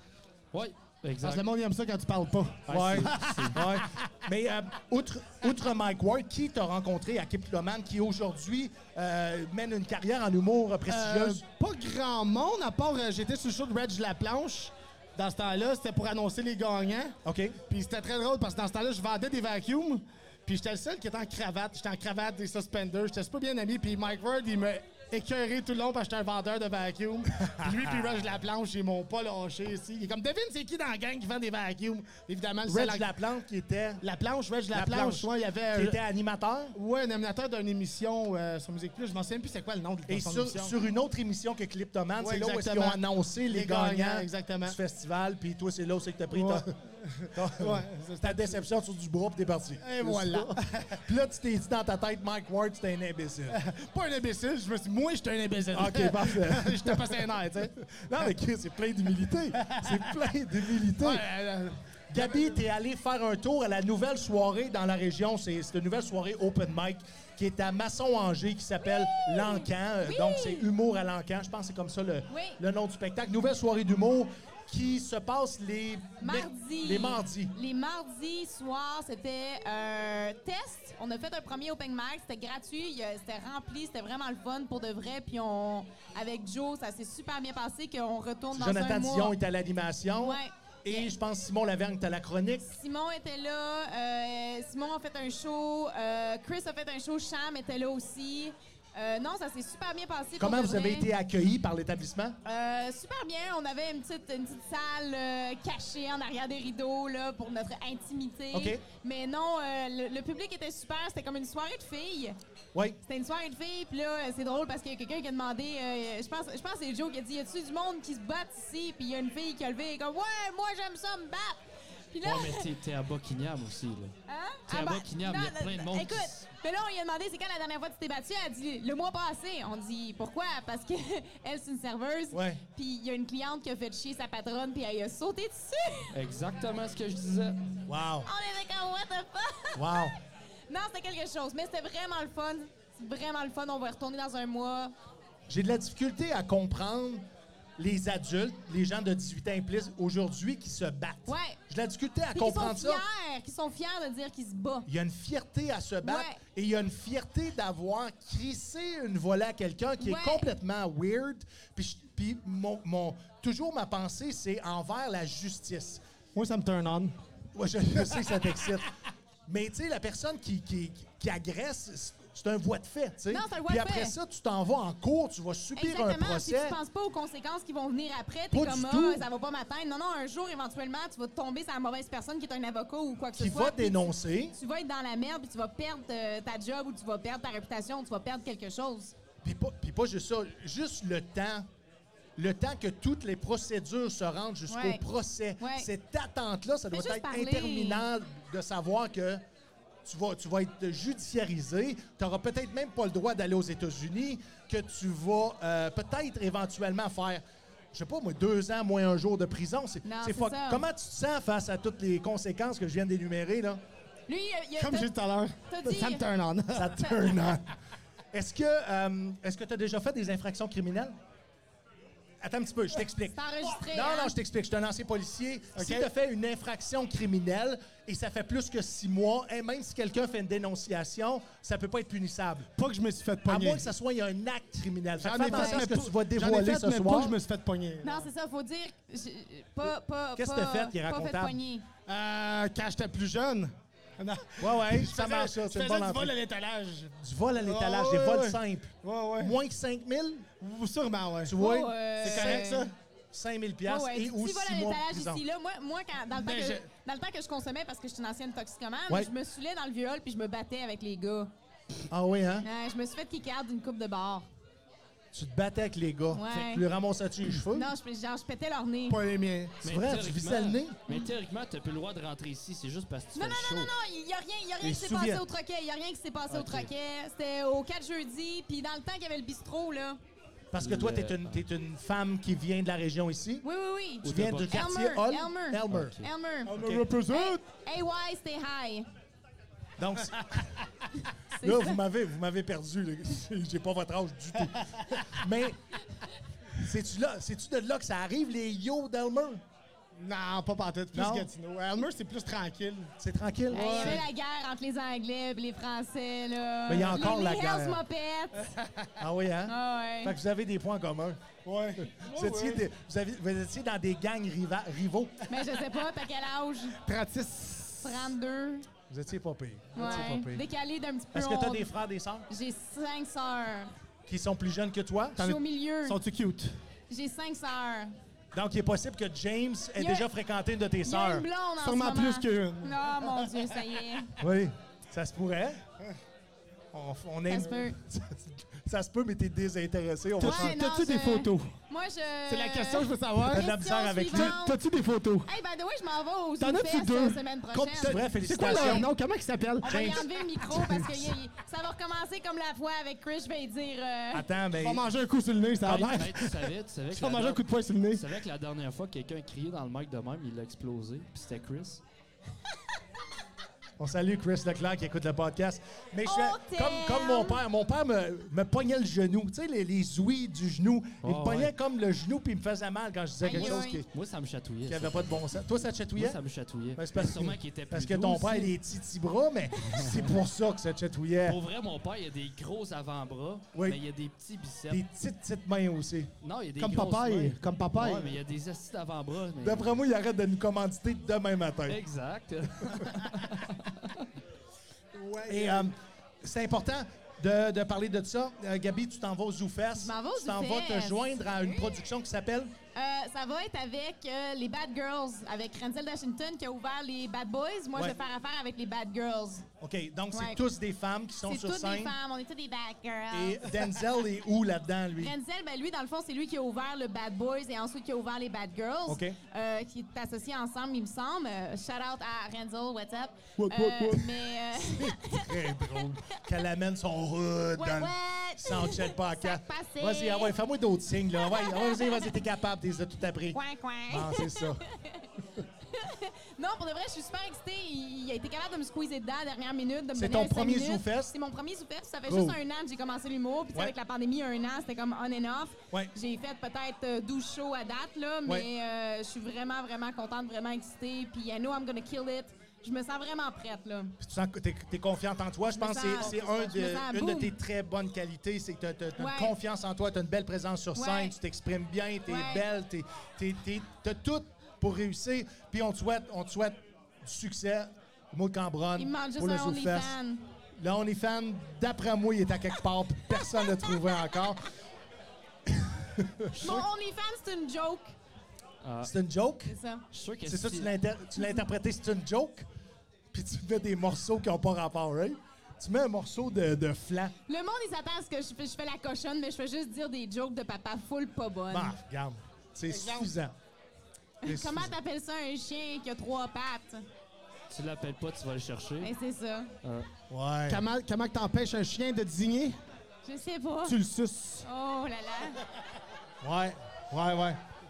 Ouais, Parce que exact. le monde aime ça quand tu parles pas. Ouais. Ouais. Mais euh, outre, outre Mike Ward, qui t'a rencontré à Kip Loman, qui aujourd'hui euh, mène une carrière en humour euh, Euh, prestigieuse? pas grand monde, à part euh, j'étais sur le show de Reg Laplanche. Dans ce temps-là, c'était pour annoncer les gagnants. OK. Puis c'était très drôle parce que dans ce temps-là, je vendais des vacuums. Puis j'étais le seul qui était en cravate. J'étais en cravate, des suspenders. J'étais super bien ami. Puis Mike Ward, il m'a écœuré tout le long parce que j'étais un vendeur de vacuums. puis lui, puis Reg Laplanche, ils m'ont pas lâché ici. Il est comme, devine, c'est qui dans la gang qui vend des vacuums? Évidemment, le seul Reg en- Laplante, qui était, Laplanche, Reg Laplanche. Laplanche. Ouais, il y qui avait. était animateur. Ouais, un animateur d'une émission euh, sur Musique Plus. Je m'en souviens plus c'est quoi le nom de Et son sur, émission. sur une autre émission que Cliptoman, Ouais, c'est là où ils ont exactement. annoncé les, Les gagnants, gagnants, exactement. du festival. Puis toi, c'est là où c'est que t'as pris Ouais. ta, ta- Ouais, ta déception sur du bras, puis t'es parti. Et voilà. puis là, tu t'es dit dans ta tête, Mike Ward, c'était un imbécile. Pas un imbécile, je me suis moi j'étais un imbécile. OK, parfait. j'étais passé un air, tu sais. non, mais Chris, c'est plein d'humilité. C'est plein d'humilité. Ouais, euh, Gabi, t'es allé faire un tour à la nouvelle soirée dans la région. C'est c'est une nouvelle soirée open mic qui est à Masson-Angers qui s'appelle L'Encan. Euh, Oui! Donc, c'est Humour à l'Encan. Je pense que c'est comme ça le, Oui. le nom du spectacle. Nouvelle soirée d'humour qui se passe les... Mardi. Les mardis. Les mardis soirs, c'était un test. On a fait un premier open mic, c'était gratuit, il y a- c'était rempli, c'était vraiment le fun pour de vrai. Puis on, avec Joe, ça s'est super bien passé qu'on retourne dans Jonathan un Dion mois. est à l'animation. Ouais. Et je pense Simon Lavergne est à la chronique. Simon était là, euh, Simon a fait un show, euh, Chris a fait un show, Cham était là aussi. Euh, non, ça s'est super bien passé. pour Comment de vous avez vrai. été accueillis par l'établissement? Euh, super bien. On avait une petite, une petite salle euh, cachée en arrière des rideaux là, pour notre intimité. OK. Mais non, euh, le, le public était super. C'était comme une soirée de filles. Oui. C'était une soirée de filles. Puis là, euh, c'est drôle parce qu'il y a quelqu'un qui a demandé. euh, je, pense, je pense que c'est Joe qui a dit Y a-tu du monde qui se bat ici Puis il y a une fille qui a levé et est comme Ouais, moi j'aime ça me battre. Puis là. Ouais, mais t'es- t'es à Buckingham aussi, là. Hein? T'es à Buckingham, non, il y a plein de non, monde qui Écoute, s- mais là, on lui a demandé c'est quand la dernière fois que tu t'es battue. Elle a dit le mois passé. On dit pourquoi? Parce que elle, c'est une serveuse. Ouais. Puis il y a une cliente qui a fait chier sa patronne, puis elle a sauté dessus. Exactement ce que je disais. Wow. On était comme what the fuck? Wow. Non, c'était quelque chose, mais c'était vraiment le fun. C'est vraiment le fun. On va retourner dans un mois. J'ai de la difficulté à comprendre les adultes, les gens de 18 ans et plus aujourd'hui qui se battent. Ouais. J'ai de la difficulté à Puis qui sont comprendre ça. fiers, qui sont fiers de dire qu'ils se battent. Il y a une fierté à se battre Ouais. et il y a une fierté d'avoir crissé une volée à quelqu'un qui Ouais. est complètement weird. Puis, je- puis mon, mon- toujours ma pensée, c'est envers la justice. Moi, ça me turn on. Ouais, je, je sais que ça t'excite. Mais tu sais, la personne qui, qui- qui agresse, c'est- c'est un voie de fait. tu sais. Non, c'est un voie Puis de après fait. ça, tu t'en vas en cours, tu vas subir un Exactement. Si procès. tu penses pas aux conséquences qui vont venir après, t'es Pas du comme tout. ah, ça va pas m'atteindre. Non, non, un jour éventuellement, tu vas tomber sur la mauvaise personne qui est un avocat ou quoi que qui ce soit. va puis tu- dénoncer. Tu vas être dans la merde, puis tu vas perdre euh, ta job ou tu vas perdre ta réputation, ou tu vas perdre quelque chose. Puis pas, puis pas juste ça, juste le temps. Le temps que toutes les procédures se rendent jusqu'au Ouais. procès. Ouais. Cette attente-là, ça doit juste être parler. interminable de savoir que tu vas, tu vas être judiciarisé, tu n'auras peut-être même pas le droit d'aller aux États-Unis, que tu vas euh, peut-être éventuellement faire, je sais pas moi, deux ans moins un jour de prison. C'est Non, c'est c'est fuck- ça. Comment tu te sens face à toutes les conséquences que je viens d'énumérer, là? Lui, il a- il a- Comme t'as- j'ai dit tout à l'heure, t'as dit- ça me turn on. Ça te turn on. Est-ce que euh, est-ce que tu as déjà fait des infractions criminelles? Attends un petit peu, je t'explique. C'est enregistré, Non, hein? non, je t'explique. Je suis un ancien policier. Si Ok. tu as fait une infraction criminelle et ça fait plus que six mois, et même si quelqu'un fait une dénonciation, ça peut pas être punissable. Pas que je me suis fait À pogner. moins que ça soit il y a un acte criminel. Fait que J'en fais ai fait, attention à mais ce que pas- tu vas j'en ai dévoiler fait, ce mais soir. Pas que je me suis fait pogner. Non, c'est ça, faut dire. j'ai- Pas, pas, Qu'est-ce que pas- t'as fait qui est pas racontable? poignée. Euh, quand j'étais plus jeune. Non. Ouais, ouais, Je ça faisais- marche, ça, Je c'est une faisais bonne du vol entrée. à l'étalage. Du vol à l'étalage, Ah, des ouais, vols ouais. simples. Ouais, ouais. Moins que 5 000, Sûrement, ouais. tu vois, Oh, euh, c'est correct, ça? 5 000 Ouais, piastres ouais. et ou Si voilà six mois de l'étalage prison. ici, là, moi, moi quand, dans, le temps Mais que, je- dans le temps que je consommais, parce que je suis une ancienne toxicomane, Ouais. je me saoulais dans le vieux hall puis je me battais avec les gars. Ah oui, hein? Euh, je me suis fait kick-out d'une coupe de bar. Tu Tu te battais avec les gars. Ouais. Tu leur ramassais-tu les cheveux? Non, je, genre, je pétais leur nez. Pas les miens. C'est vrai, tu théoriquement- visais le nez? Mais théoriquement, t'as plus le droit de rentrer ici, c'est juste parce que tu Non, fais non, le show. non, non, non, il n'y a rien, il y a rien Les qui s'est passé souvenirs. au troquet. Il n'y a rien qui s'est passé au Ok. troquet. C'était au 4 jeudi, puis dans le temps qu'il y avait le bistrot, là. Parce que toi, Le- t'es une, t'es une femme qui vient de la région ici. Oui, oui, Tu oui. viens du Elmer, quartier Hall. Elmer. Elmer. Elmer. Ok. Hey, hey, why stay high? Donc, C'est là, ça. vous m'avez, vous m'avez perdu. là. J'ai pas votre âge du tout. Mais, c'est-tu là, c'est-tu de là que ça arrive, les yo d'Elmer? Non, pas pantoute, plus Non. Gatineau. Elmer, c'est plus tranquille. C'est tranquille? Hey, il y avait la guerre entre les Anglais et les Français, là. Mais il y a encore les, la les guerre. Hells Mopettes. Ah oui, hein? Ah ouais. Fait que vous avez des points communs. Ouais. Vous étiez, des- vous aviez- vous étiez dans des gangs riva- rivaux. Mais je sais pas, t'as quel âge? 36. 32. Vous étiez pas pire. Vous étiez pas Ouais. pire. Décalé d'un petit peu. Est-ce que t'as on- des frères, des sœurs J'ai cinq sœurs. qui sont plus jeunes que toi? Je suis au milieu. Sont-tu cute? J'ai cinq sœurs. Donc, il est possible que James ait Il y a- déjà fréquenté une de tes Il y a sœurs. une blonde en Sûrement ce moment. plus qu'une. Non, mon Dieu, ça y est. Oui. Ça se pourrait. On, on aime- Ça se peut. Ça, se peut, mais t'es désintéressé. On va Ouais, changer. non, T'as-tu des je- photos? Moi, je. C'est la question que je veux savoir. T'as de la misère avec lui. suivante. T'as-tu des photos? Hey, by the way, je m'en vais aux T'en as-tu Zoufest deux? la semaine C'est prochaine. vrai, C'est quoi leur félicitations. nom? Comment ils s'appellent? On va y enlever le micro parce que y a- y- ça va recommencer comme la fois avec Chris. Je vais y dire. euh, Attends, mais On va manger un coup sur le nez, ça a Hey, Ah, l'air. hey, ben, tu savais, tu savais que Tu vas la manger un der- coup de poing sur le nez. tu savais que la dernière fois, quelqu'un criait dans le mic de même, il l'a explosé, puis c'était Chris. on salue Chris Leclerc qui écoute le podcast. Mais je On fais- comme, t'aime. comme mon père. Mon père me, me pognait le genou. Tu sais, les, les ouïes du genou. Il me Oh, pognait ouais. comme le genou puis il me faisait mal quand je disais Aïe, quelque chose aïe. qui Moi, ça me chatouillait. ça. n'avait pas de bon sens. Toi, ça te Moi, chatouillait? ça me chatouillait. Ben, c'est parce- Sûrement qu'il était plus Parce que doux ton père, aussi. il est titi bras, mais c'est pour ça que ça te chatouillait. Pour vrai, mon père, il a des gros avant-bras, Oui. mais il a des petits biceps. Des petites, petites mains aussi. Non, il y a des Comme grosses papaye. mains. Comme papaye. Ouais, mais il y a des assis d'avant-bras. mais- D'après moi, il arrête de nous commanditer demain matin. Exact. Et euh, c'est important de, de parler de ça. Euh, Gabi, tu t'en vas aux Zoufest. Je m'en vais aux Tu t'en vas Zoufest. te joindre à une production qui s'appelle euh, ça va être avec euh, les Bad Girls, avec Renzel Dashington qui a ouvert les Bad Boys. Moi, Ouais. je vais faire affaire avec les Bad Girls. OK, donc c'est Ouais. tous des femmes qui sont C'est sur toutes des scène. femmes, on est toutes des Bad Girls. Et Denzel est où là-dedans, lui? Renzel, ben lui, dans le fond, c'est lui qui a ouvert le Bad Boys et ensuite qui a ouvert les Bad Girls, OK. euh, qui est associé ensemble, il me semble. Euh, shout out à Renzel, what's up? What, what, Euh, what? Mais euh, Très drôle. Qu'elle amène son hood what, dans le what? Soundcheck podcast. Sac passé. Vas-y, ah ouais, fais-moi d'autres signes. Là. Ouais, ouais, vas-y, vas-y, t'es capable, t'es tout appris. Coin, coin. Ah, c'est ça. Non, pour de vrai, je suis super excitée. Il, il a été capable de me squeezer dedans à la dernière minute. de me C'est donner ton un cinq premier minutes. ZooFest? C'est mon premier ZooFest. Ça fait Cool. juste un an que j'ai commencé l'humour. Puis tu sais, Ouais. avec la pandémie, il y a un an, c'était comme on and off. Ouais. J'ai fait peut-être euh, 12 shows à date, là, mais Ouais. euh, je suis vraiment, vraiment contente, vraiment excitée. Puis I know I'm gonna kill it. Je me sens vraiment prête, là. Puis tu sens que t'es, t'es confiante en toi. Je pense que c'est- sens- c'est un je me sens de- une de boum. tes très bonnes qualités. C'est que t'as, t'as- t'as Ouais. une confiance en toi, t'as une belle présence sur scène, Ouais. tu t'exprimes bien, t'es Ouais. belle, t'es, t'es- t'es- t'as tout pour réussir. Puis on te souhaite, on te souhaite du succès. Maud Cambronne Il me manque juste pour le un Zoufest. OnlyFans. Le OnlyFans, d'après moi, il est à quelque part. puis Personne ne l'a trouvé encore. Mon OnlyFans, c'est une joke. C'est une joke? C'est ça. Je suis sûr que C'est ça, si- tu l'as, inter- tu l'as interprété, c'est une joke? Puis tu mets des morceaux qui n'ont pas rapport, right? Tu mets un morceau de, de flan. Le monde, il s'attend à ce que je fais, je fais la cochonne, mais je fais juste dire des jokes de papa full pas bonne. Bah, regarde, c'est suffisant. C'est suffisant. Comment t'appelles ça un chien qui a trois pattes? tu l'appelles pas, tu vas le chercher. Ben, c'est ça. Ouais. Comment, comment que t'empêches un chien de digner? Je sais pas. Tu le suces. Oh là là. Ouais, ouais, ouais.